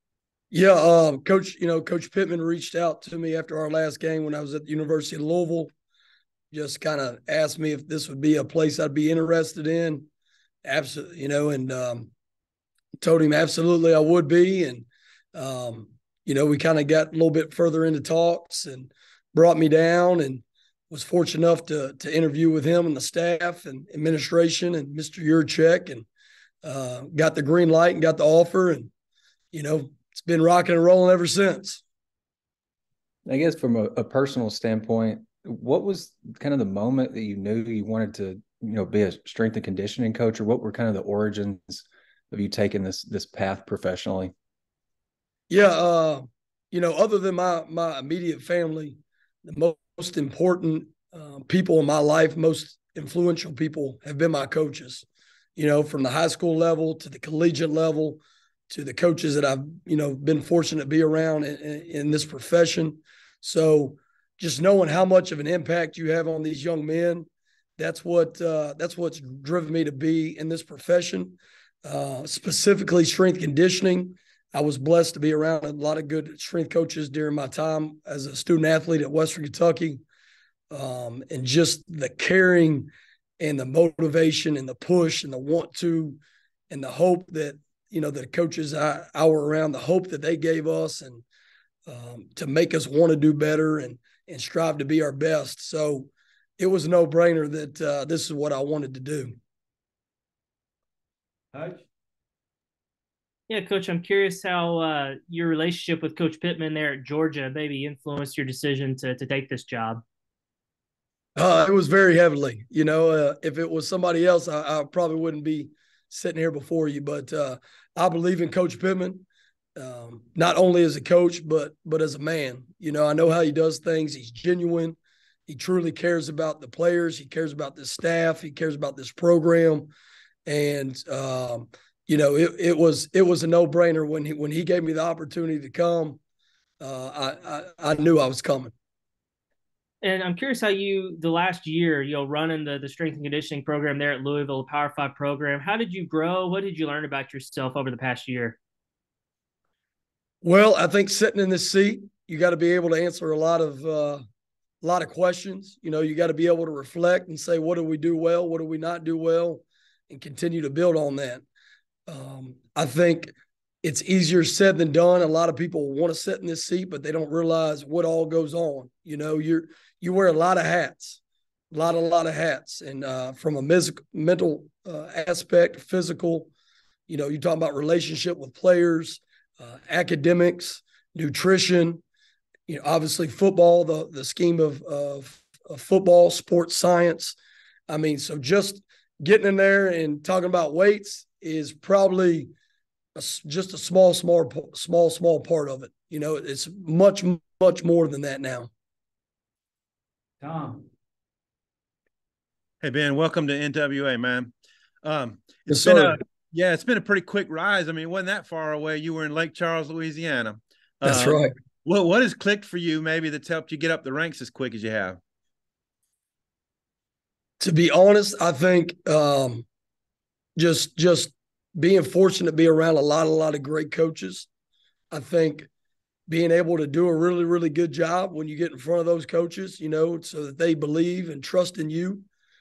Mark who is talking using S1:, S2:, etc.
S1: Yeah, um, coach. You know, Coach Pittman reached out to me after our last game when I was at the University of Louisville. Just kind of asked me if this would be a place I'd be interested in. Absolutely, you know, and um, told him absolutely I would be, and um, you know, we kind of got a little bit further into talks and brought me down and was fortunate enough to to interview with him and the staff and administration and Mr. Yurachek and uh, got the green light and got the offer and you know it's been rocking and rolling ever since.
S2: I guess from a, a personal standpoint, what was kind of the moment that you knew you wanted to you know be a strength and conditioning coach, or what were kind of the origins of you taking this this path professionally?
S1: Yeah, uh, you know, other than my my immediate family, the most important uh, people in my life, most influential people, have been my coaches. You know, from the high school level to the collegiate level to the coaches that I've you know been fortunate to be around in, in this profession. So, just knowing how much of an impact you have on these young men, that's what uh, that's what's driven me to be in this profession, uh, specifically strength conditioning I was blessed to be around a lot of good strength coaches during my time as a student athlete at Western Kentucky. Um, and just the caring and the motivation and the push and the want to and the hope that, you know, the coaches I, I were around, the hope that they gave us and um, to make us want to do better and, and strive to be our best. So it was a no brainer that uh, this is what I wanted to do.
S3: Coach? Yeah, Coach, I'm curious how uh, your relationship with Coach Pittman there at Georgia maybe influenced your decision to to take this job.
S1: Uh, it was very heavily. You know, uh, if it was somebody else, I, I, probably wouldn't be sitting here before you. But uh, I believe in Coach Pittman, um, not only as a coach, but but as a man. You know, I know how he does things. He's genuine. He truly cares about the players. He cares about the staff. He cares about this program. And um, you know, it, it was it was a no brainer when he when he gave me the opportunity to come. Uh, I, I, I knew I was coming.
S3: And I'm curious how you the last year, you know, running the the strength and conditioning program there at Louisville, the Power Five program. How did you grow? What did you learn about yourself over the past year?
S1: Well, I think sitting in this seat, you got to be able to answer a lot of uh, a lot of questions. You know, you got to be able to reflect and say, what do we do well? What do we not do well? And continue to build on that. Um, I think it's easier said than done. A lot of people want to sit in this seat, but they don't realize what all goes on. You know, you're you wear a lot of hats, a lot, a lot of hats, and uh, from a mes- mental uh, aspect, physical. You know, you talk about relationship with players, uh, academics, nutrition. You know, obviously football, the the scheme of, of of football, sports science. I mean, so just getting in there and talking about weights is probably a, just a small, small, small, small part of it. You know, it's much, much more than that now.
S3: Tom.
S4: Hey Ben, welcome to NWA, man. Um, it's yes, been a yeah, it's been a pretty quick rise. I mean, it wasn't that far away. You were in Lake Charles, Louisiana.
S1: That's uh, right.
S4: What what has clicked for you, maybe that's helped you get up the ranks as quick as you have?
S1: To be honest, I think um, just just being fortunate to be around a lot, a lot of great coaches. I think being able to do a really, really good job when you get in front of those coaches, you know, so that they believe and trust in you.